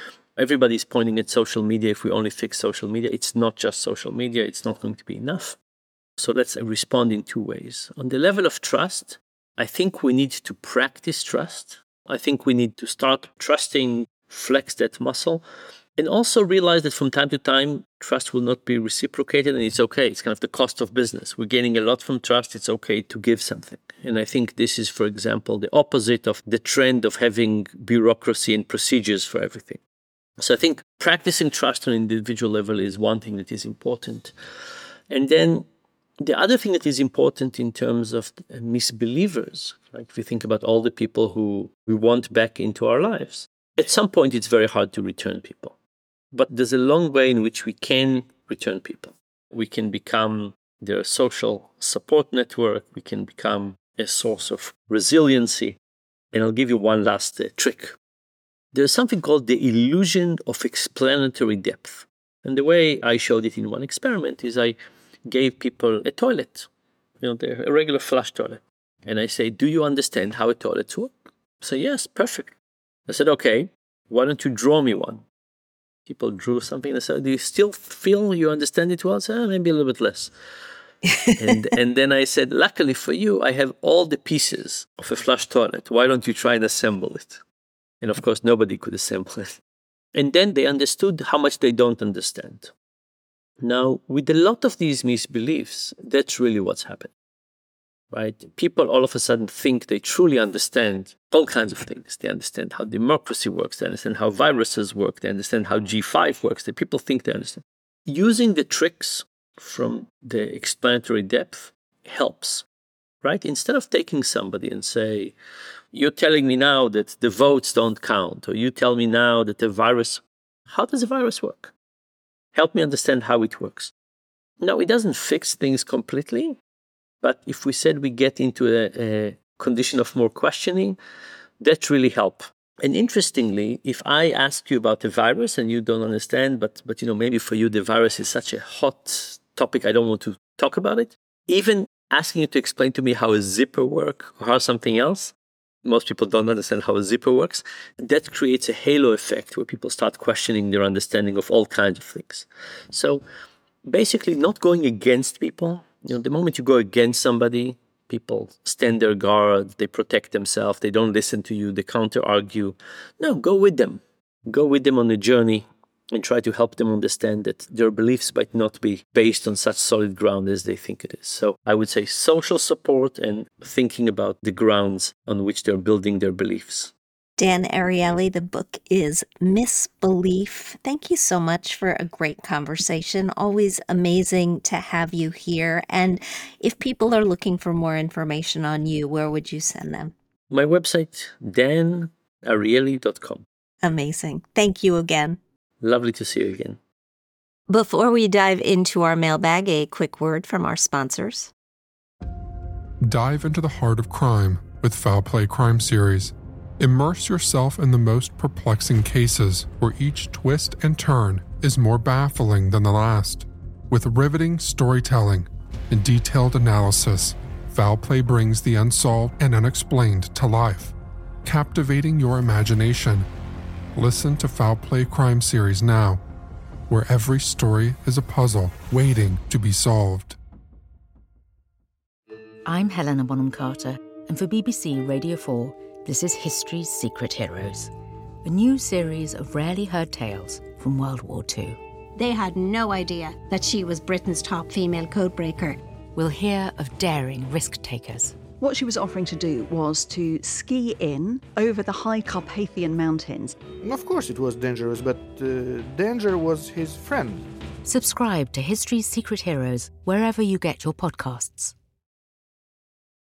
everybody's pointing at social media. If we only fix social media, it's not just social media, it's not going to be enough. So let's respond in two ways. On the level of trust, I think we need to practice trust. I think we need to start trusting, flex that muscle and also realize that from time to time, trust will not be reciprocated and it's okay. It's kind of the cost of business. We're gaining a lot from trust. It's okay to give something. And I think this is, for example, the opposite of the trend of having bureaucracy and procedures for everything. So I think practicing trust on an individual level is one thing that is important. And then the other thing that is important in terms of misbelievers, like if we think about all the people who we want back into our lives, at some point it's very hard to return people. But there's a long way in which we can return people. We can become their social support network. We can become a source of resiliency. And I'll give you one last uh, trick. There's something called the illusion of explanatory depth. And the way I showed it in one experiment is I gave people a toilet, you know, a regular flush toilet. And I say, Do you understand how a toilet works? Say, Yes, perfect. I said, Okay, why don't you draw me one? People drew something and said, "Do you still feel you understand it well?" I said, oh, "Maybe a little bit less." and and then I said, "Luckily for you, I have all the pieces of a flush toilet. Why don't you try and assemble it?" And of course, nobody could assemble it. And then they understood how much they don't understand. Now, with a lot of these misbeliefs, that's really what's happened right? People all of a sudden think they truly understand all kinds of things. They understand how democracy works, they understand how viruses work, they understand how G5 works. That people think they understand. Using the tricks from the explanatory depth helps, right? Instead of taking somebody and say, you're telling me now that the votes don't count, or you tell me now that the virus, how does the virus work? Help me understand how it works. No, it doesn't fix things completely, but if we said we get into a, a condition of more questioning, that really help. And interestingly, if I ask you about the virus and you don't understand, but but you know maybe for you the virus is such a hot topic, I don't want to talk about it. Even asking you to explain to me how a zipper work or how something else, most people don't understand how a zipper works. That creates a halo effect where people start questioning their understanding of all kinds of things. So basically, not going against people. You know, the moment you go against somebody, people stand their guard, they protect themselves, they don't listen to you, they counter argue. No, go with them. Go with them on a journey and try to help them understand that their beliefs might not be based on such solid ground as they think it is. So I would say social support and thinking about the grounds on which they're building their beliefs. Dan Ariely, the book is Misbelief. Thank you so much for a great conversation. Always amazing to have you here. And if people are looking for more information on you, where would you send them? My website, danariely.com. Amazing. Thank you again. Lovely to see you again. Before we dive into our mailbag, a quick word from our sponsors. Dive into the heart of crime with Foul Play Crime Series. Immerse yourself in the most perplexing cases where each twist and turn is more baffling than the last. With riveting storytelling and detailed analysis, Foul Play brings the unsolved and unexplained to life, captivating your imagination. Listen to Foul Play Crime Series now, where every story is a puzzle waiting to be solved. I'm Helena Bonham Carter, and for BBC Radio 4, this is History's Secret Heroes, a new series of rarely heard tales from World War II. They had no idea that she was Britain's top female codebreaker. We'll hear of daring risk takers. What she was offering to do was to ski in over the high Carpathian Mountains. Of course, it was dangerous, but uh, danger was his friend. Subscribe to History's Secret Heroes wherever you get your podcasts.